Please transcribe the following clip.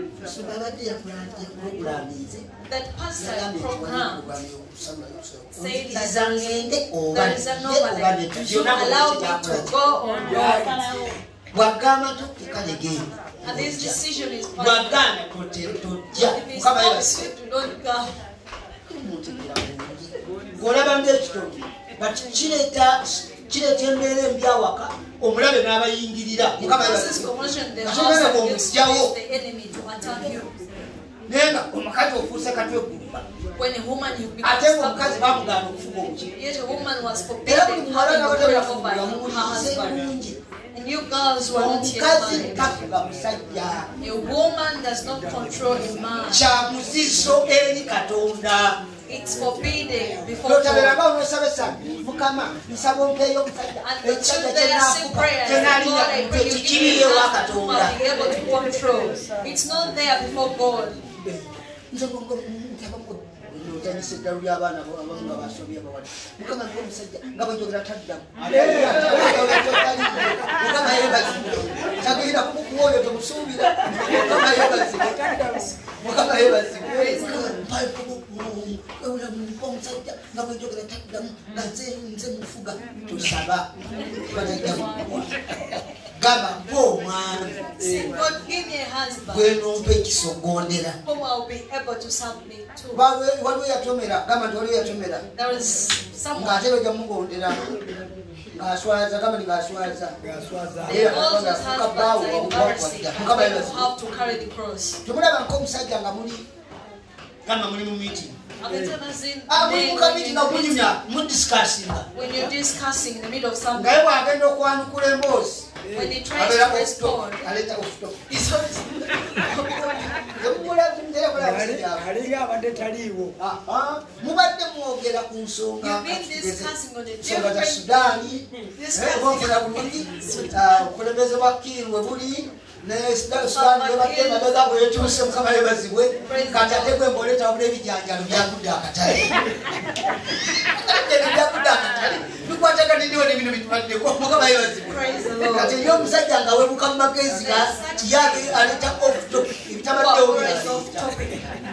That pastor program saying that there is an overnight. You allow me to go on board. bwagamba tokkekale genda And this decision is final. bwaganda tote- tojja. If he mukama stops golaba ngaekitono kireeta embeera embi awaka omulabe n'abayingirira. Mukamaaomusjawo naye nga omukazi ofuuse katweguluma ate ngaomukazi bamugamba okufuga omuki era buli muwala nabatabulafuga mumulize bulungi And you girls who are not yet married, a woman does not control a man. kya muzizo eri katonda It's forbidden before God. mukama nsaba ompeeyo omusajja And the ekisajja children are saying kyenafuka prayers. tenalinya God, I muntu pray you give me ekikiriyewa katonda be able to control. It's not there before God. nze ekyanyisidda luli abaana abamu nga basobye bawala mukama ndi omusajja nga banjogera taddamu mukama yeebazibwe tagenda kukuwoyo tomusuubira mukama yeebazibwe mukama yeebazibwe omusajja nga banjogera taddamu nga nze nze mufuga tosaba banajja mukuwa gamba mpo omwami Say, God, give me a husband gwenompa ekisogondera whom I'll be able to submit to. Waliwo- waliwo yatomera gamba nti waliwo yatomera There is someone. ng'ate ojja mugondera ng'aswaza gamba ni ng'aswaza They also husbands are embarrassing. mukama When you yebazi have to carry the cross. temulaba nk'omusajja nga muli gamba muli mu meeting. I've been seen Ah, muli men muka meeting you- nga munyumya mudisikasinga when you're discussing in the middle of something, naye bw'agenda okwanukula emboozi when he tries to respond aleta ofuto izo aliga abadde taliiwo. Ah, ah. Mubadde mwogera ku nsonga. Za sudaani mwogera eh, bulungi ah, obukulembeze bwa kiiri we buli nesudaanibebaddeemabega bwekyuse mukama yebazibwe kati ate gwe mboleta wabula ebijanjalo byagudde akatale. Ebibagudde akatale. bikwatagane niwo nebino bitwalidekomuka bayozibuati yo omusajja nga webuka mu magezi ga kiyabe aleta ebitabaddewo